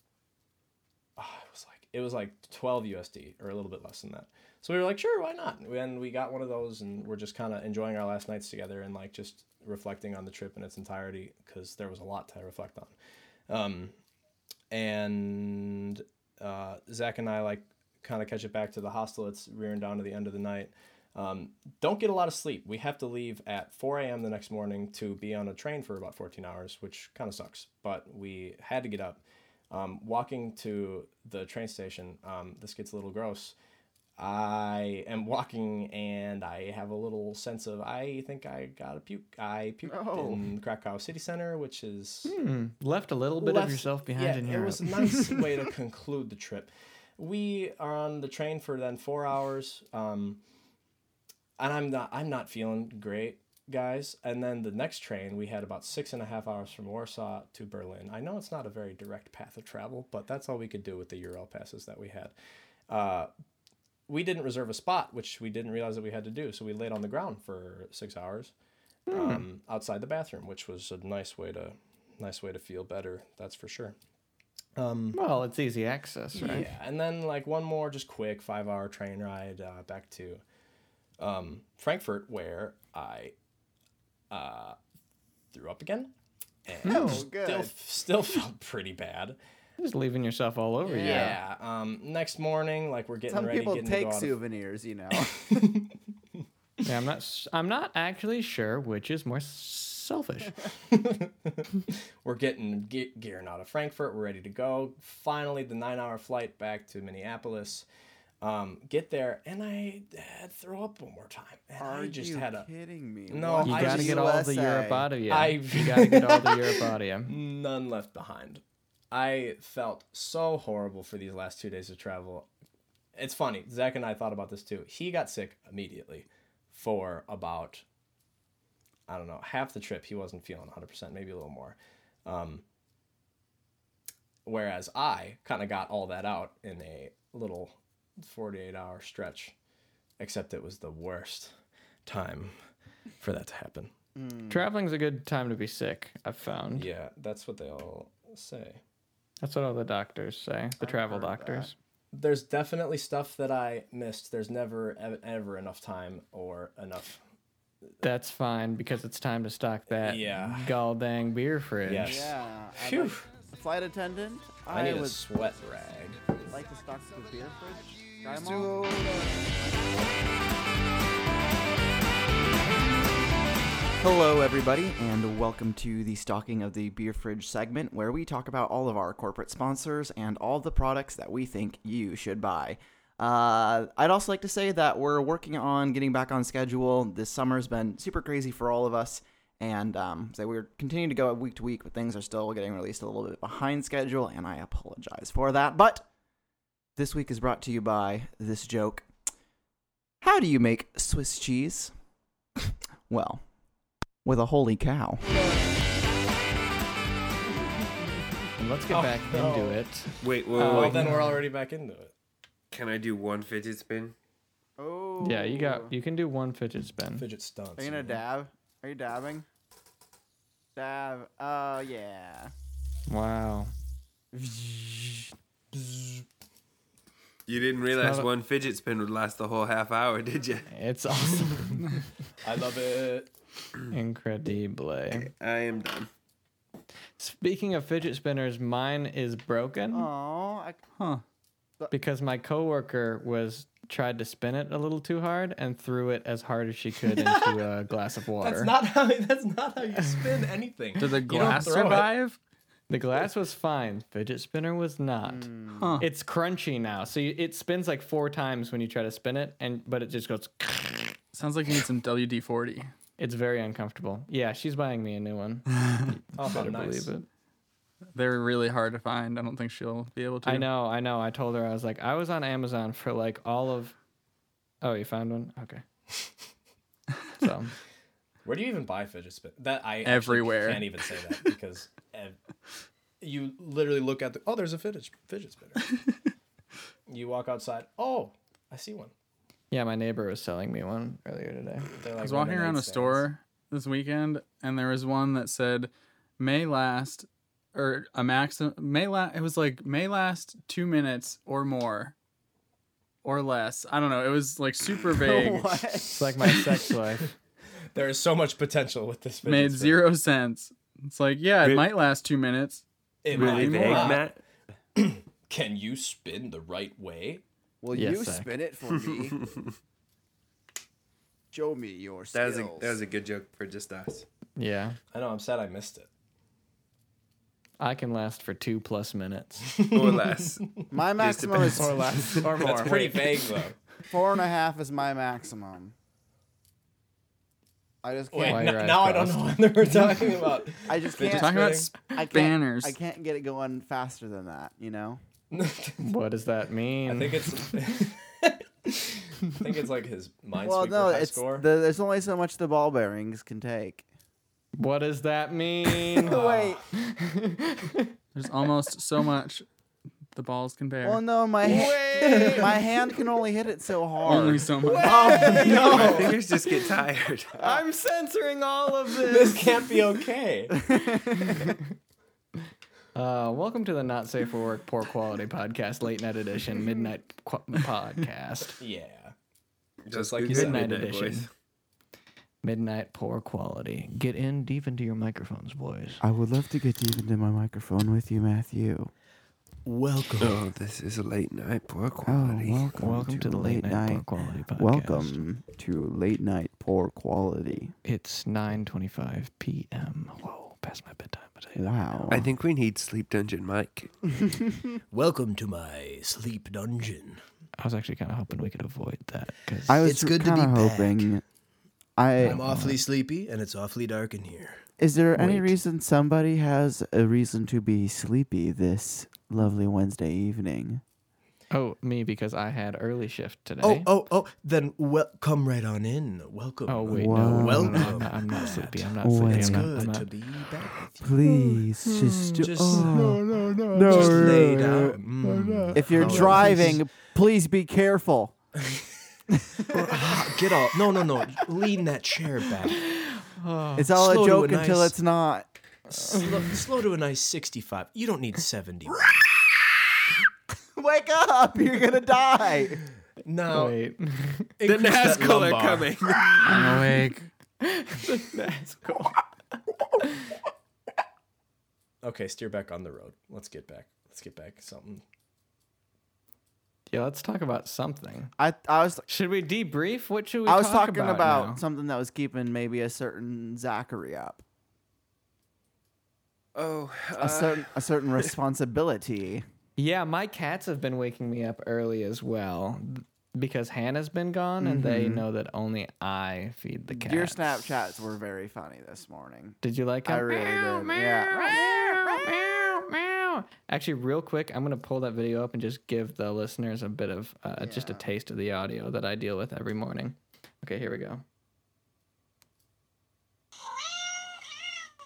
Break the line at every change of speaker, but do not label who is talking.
Ah, it was like it was like 12 USD or a little bit less than that. So we were like, sure, why not? And we got one of those, and we're just kind of enjoying our last nights together and like just reflecting on the trip in its entirety because there was a lot to reflect on. Um, and uh, Zach and I like kind of catch it back to the hostel. It's rearing down to the end of the night. Um, don't get a lot of sleep. We have to leave at 4 a.m. the next morning to be on a train for about 14 hours, which kind of sucks. But we had to get up. Um, walking to the train station, um, this gets a little gross. I am walking and I have a little sense of I think I got a puke. I puked
Oh.
in Krakow city center, which is
Hmm. Left a little bit
left-
of yourself behind
yeah,
in Europe.
It was a nice way to conclude the trip. We are on the train for then four hours, um, and I'm not I'm not feeling great, guys. And then the next train we had about six and a half hours from Warsaw to Berlin. I know it's not a very direct path of travel, but that's all we could do with the URL passes that we had. Uh, we didn't reserve a spot, which we didn't realize that we had to do, so we laid on the ground for six hours um, outside the bathroom, which was a nice way to nice way to feel better. That's for sure.
Um,
well, it's easy access, right?
Yeah, and then like one more just quick five hour train ride uh, back to um, Frankfurt, where I uh, threw up again, and
Oh,
still
good.
still felt pretty bad.
Just leaving yourself all over you.
Yeah. Um, next morning, like we're getting
Some
ready,
people
getting to
take
go out of-
souvenirs, you know.
Yeah, I'm not. s- I'm not actually sure which is more selfish.
we're getting ge- gearing out of Frankfurt. We're ready to go. Finally, the nine hour flight back to Minneapolis. Um, get there, and I had throw up one more time, and
Are
I just
you
had a
kidding me?
No,
What
You
I
gotta
just-
get all the
USA.
Europe out of you.
I- Hmm.
You gotta get all the Europe out of you.
none left behind. I felt so horrible for these last two days of travel. It's funny, Zach and I thought about this too. He got sick immediately for about, I don't know, half the trip. He wasn't feeling 100%, maybe a little more. Um, whereas I kind of got all that out in a little 48 hour stretch, except it was the worst time for that to happen.
Traveling's a good time to be sick. I've found.
Yeah, that's what they all say.
That's what all the doctors say. The travel doctors.
there's definitely stuff that I missed. There's never ev- ever enough time or enough.
That's fine because it's time to stock that
Yeah.
gall dang beer fridge.
Yes.
Yeah. I'd
Phew.
like- flight attendant. I,
I need a
would
sweat rag.
like to stock the beer fridge. Try 'em all. Hello, everybody, and welcome to the Stocking of the Beer Fridge segment where we talk about all of our corporate sponsors and all the products that we think you should buy. Uh, I'd also like to say that we're working on getting back on schedule. This summer's been super crazy for all of us, and um, so we're continuing to go week to week, but things are still getting released a little bit behind schedule, and I apologize for that. But this week is brought to you by this joke How do you make Swiss cheese? well, with a holy cow.
And let's get
Oh,
back
no.
into it.
Wait, wait,
Oh,
Well,
wait.
then we're already back into it.
Can I do one fidget spin?
Oh.
Yeah, you got. You can do one fidget
Hmm?
spin.
Fidget stunts.
Are you gonna dab? Are you dabbing? Dab. Oh, yeah.
Wow.
You didn't realize
not a-
one fidget spin would last the whole half hour, did you?
It's awesome.
I love it.
Incredible.
I am done.
Speaking of fidget spinners, mine is broken
Oh, I,
Huh.
because my coworker was tried to spin it a little too hard and threw it as hard as she could into a glass of water.
That's not how. That's not how you spin anything.
Did the
You don't
glass
throw it.
survive?
the glass was fine. Fidget spinner was not.
Hmm.
Huh.
It's crunchy now, so you, it spins like four times when you try to spin it, and but it just goes.
Sounds like you need some WD 40.
It's very uncomfortable. Yeah, she's buying me a new one.
Oh, how
Better
nice.
believe it.
They're really hard to find. I don't think she'll be able to.
I know, I know. I told her I was like, I was on Amazon for like all of. Oh, you found one? Okay. so
Where do you even buy fidget spin? That I actually
Everywhere.
can't even say that because ev- you literally look at the oh, there's a fidget fidget spinner. you walk outside. Oh, I see one.
yeah, my neighbor was selling me one earlier today.
They're like
I was walking around a store this weekend, and there was one that said May last or a maximum May last. It was like May last two minutes or more, or less. I don't know. It was like super vague.
What?
It's like my sex life.
There is so much potential with this. Fidget
Made
spinner.
zero sense. It's like yeah, it
Re-
might last two minutes.
It
Really
might
vague,
not.
Matt.
Can you spin the right way?
Will
Yes,
you
Zach.
spin it for me? Show me your
That
skills.
was a that was a good joke for just us.
Yeah,
I know. I'm sad I missed it.
I can last for two plus minutes
Or less.
my maximum is
or less or more.
That's pretty vague though.
four and a half. Is my maximum. I just
Wait,
can't.
Why
n-
your eyes
now I don't
crossed?
know what we're talking about.
I just
They
can't.
Talking about
I can't,
spanners.
I can't get it going faster than that. You know.
I think
what does that mean?
it's. I think it's like his mind
well, no,
high
it's
score.
the, there's only so much the ball bearings can take.
what does that mean?
Wait.
There's almost so much the balls can bear.
Well, no, my my hand can only hit it so hard.
Only so much.
My fingers just get tired.
I'm censoring all of
this can't be okay.
Uh, welcome to the Not Safe for Work Poor Quality Podcast, Late Night Edition, Midnight qu- Podcast,
Yeah.
Just
like you said.
Midnight Edition. Midnight Poor Quality. Get in deep into your microphones, boys.
I would love to get deep into my microphone with you, Matthew.
Welcome.
Oh, this is a late night poor quality.
Oh, welcome,
Welcome to the Late Night Poor Quality Podcast.
Welcome to late night poor quality.
It's 9:25 p.m. Whoa, past my bedtime today.
Wow.
I think we need Sleep Dungeon Mike.
Welcome to my sleep dungeon.
I was actually kind of hoping we could avoid that because
I was
It's good to
kind of
be back.
hoping. I
awfully sleepy and it's awfully dark in here.
is there any
Wait.
reason somebody has a reason to be sleepy this lovely Wednesday evening?
oh me because I had early shift today.
Oh, oh, oh. Then well, come right on in. Welcome.
Oh, wait,
Wow.
no, no, no, no,
Welcome.
I'm not- I'm not sleepy. I'm not
Wait.
sleepy.
It's
I'm not,
good
I'm not-
to be back with you.
Please, just, do-
Just,
oh.
no, no.
No.
just lay
Uh,
down. Mm.
If you're
Oh,
driving, please be careful.
Or, ah, Get off. No, no, no. Lean that chair back.
It's all
Slow
a
to
joke
a
until
nice-
it's not.
Slow, slow to a nice 65. You don't need 70.
Wake up! You're gonna die.
No.
Oh, Wait.
The
increase that
Nazgul are
lumbar.
coming.
I'm awake.
Okay, steer back on the road. Let's get back. Let's get back. Something.
yeah, let's talk about something.
I I was
Should we debrief? What should we?
I was
talk
talking about,
now?
something that was keeping maybe a certain Zachary up,
Oh,
a certain a certain responsibility.
Yeah, my cats have been waking me up early as well th- because Hannah's been gone, and they know that only I feed the cats.
Your Snapchats were very funny this morning.
Did you like?
I
how-
really did. Yeah.
Meow, meow, meow. Actually, real quick, I'm gonna pull that video up and just give the listeners a bit of uh, just a taste of the audio that I deal with every morning. Okay, here we go.